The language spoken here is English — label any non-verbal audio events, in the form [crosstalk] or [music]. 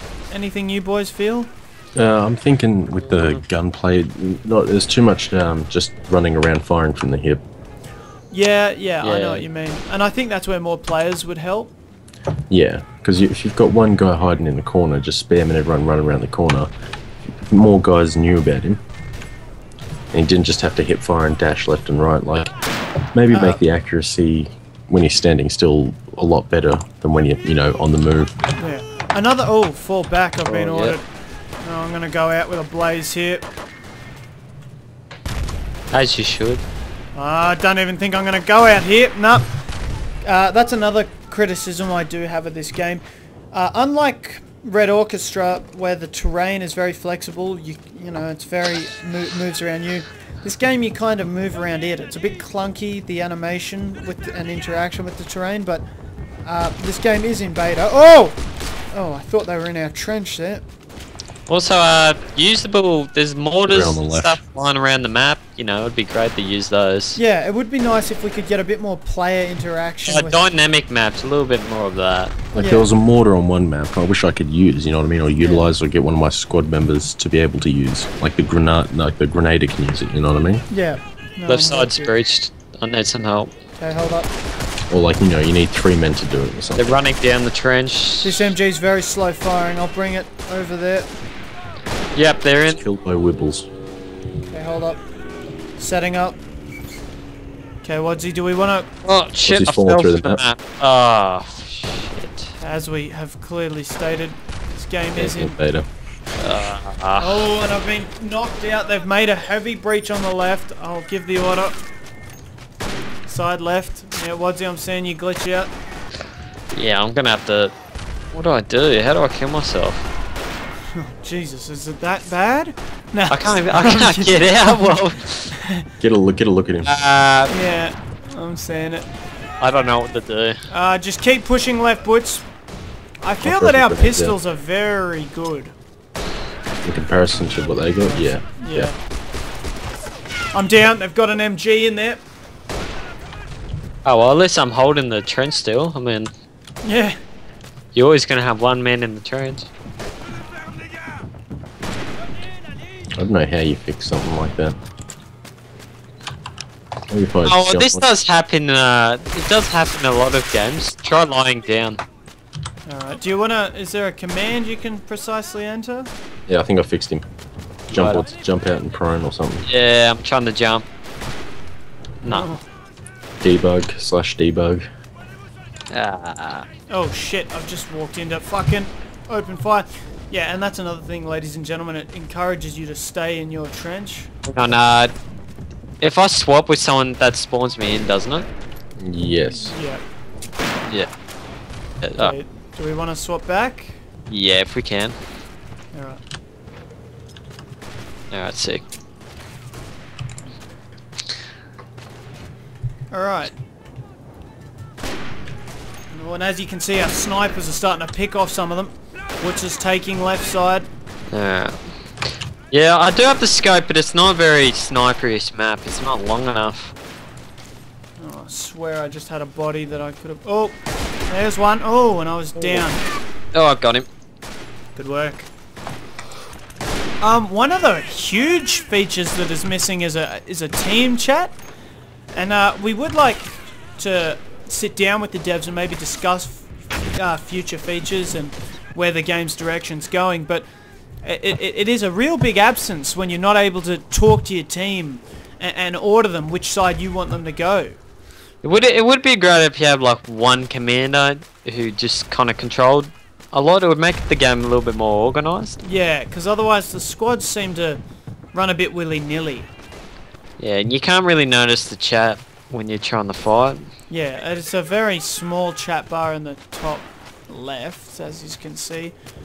anything you boys feel? Uh, I'm thinking with the gunplay, not there's too much um, just running around firing from the hip. Yeah, yeah, I know what you mean. And I think that's where more players would help. Yeah, because if you've got one guy hiding in the corner, just spamming everyone running around the corner, more guys knew about him. And he didn't just have to hip fire and dash left and right. Like, maybe Uh, make the accuracy when you're standing still a lot better than when you're, you know, on the move. Yeah. Another, oh, fall back, I've been Oh, yeah. ordered. Oh, I'm gonna go out with a blaze here. As you should. Ah, I don't even think I'm gonna go out here. Nope. Uh, that's another criticism I do have of this game. Uh, unlike Red Orchestra, where the terrain is very flexible, you you know, it's very mo moves around you. This game, you kind of move around it. It's a bit clunky, the animation with and interaction with the terrain, but uh, this game is in beta. Oh! Oh, I thought they were in our trench there. Also, uh, usable. There's mortars the and left. stuff lying around the map. You know, it'd be great to use those. Yeah, it would be nice if we could get a bit more player interaction. Uh, dynamic maps, a little bit more of that. Like, Yeah. there was a mortar on one map I wish I could use, you know what I mean? Or utilize or get one of my squad members to be able to use. Like the grenade, like the grenader can use it, you know what I mean? yeah. No, Left I'm side's breached. I need some help. Okay, hold up. Or like, you know, you need three men to do it or They're running down the trench. This MG's very slow firing. I'll bring it over there. Yep, they're in. Killed by Wibbles. Okay, hold up. Setting up. Okay, Wadsy, do we want to, Oh shit! I fallen fell through through the the map. Oh shit! as we have clearly stated, this game is in... Beta. Ah, Oh, and I've been knocked out. They've made a heavy breach on the left. I'll give the order. Side left. Yeah, Wadsy, I'm seeing you glitch out. yeah, I'm gonna have to. What do I do? How do I kill myself? [laughs] Jesus, is it that bad? No. I can't. Even, I can't [laughs] get out. Well, Get a look, get a look at him. uh, Yeah, I'm saying it. I don't know what to do. Uh, just keep pushing left, Butts. I feel that our with it, yeah. pistols are very good. In comparison to what they got, yeah. Yeah. I'm down. They've got an MG in there. Oh well, at least I'm holding the trench still. I mean, Yeah. you're always gonna have one man in the trench. Don't know how you fix something like that. Maybe if I Oh, this on- does happen. Uh, it does happen a lot of games. Try lying down. Alright, do you wanna, is there a command you can precisely enter? Yeah, I think I fixed him. Jump Right. or jump out and prone or something. Yeah, I'm trying to jump. No. Debug slash debug. Ah. Oh shit, I've just walked into fucking open fire. Yeah, and that's another thing, ladies and gentlemen, it encourages you to stay in your trench. no, no. If I swap with someone, that spawns me in, doesn't it? Yes. Yeah. Yeah. Uh, oh, Wait, do we want to swap back? yeah, if we can. Alright. Alright, sick. Alright. Well, and as you can see, our snipers are starting to pick off some of them. Which is taking left side. Yeah. Yeah, I do have the scope, but it's not a very sniperish map. It's not long enough. Oh, I swear I just had a body that I could have... Oh! There's one. Oh, and I was down. Oh, I've got him. Good work. Um, one of the huge features that is missing is a is a team chat, and uh, we would like to sit down with the devs and maybe discuss uh, future features and where the game's direction's going. But it, it, it is a real big absence when you're not able to talk to your team and, and order them which side you want them to go. It would it would be great if you have like one commander who just kind of controlled a lot. It would make the game a little bit more organized. Yeah, because otherwise the squads seem to run a bit willy-nilly. Yeah, and you can't really notice the chat when you're trying to fight. Yeah, it's a very small chat bar in the top left, as you can see.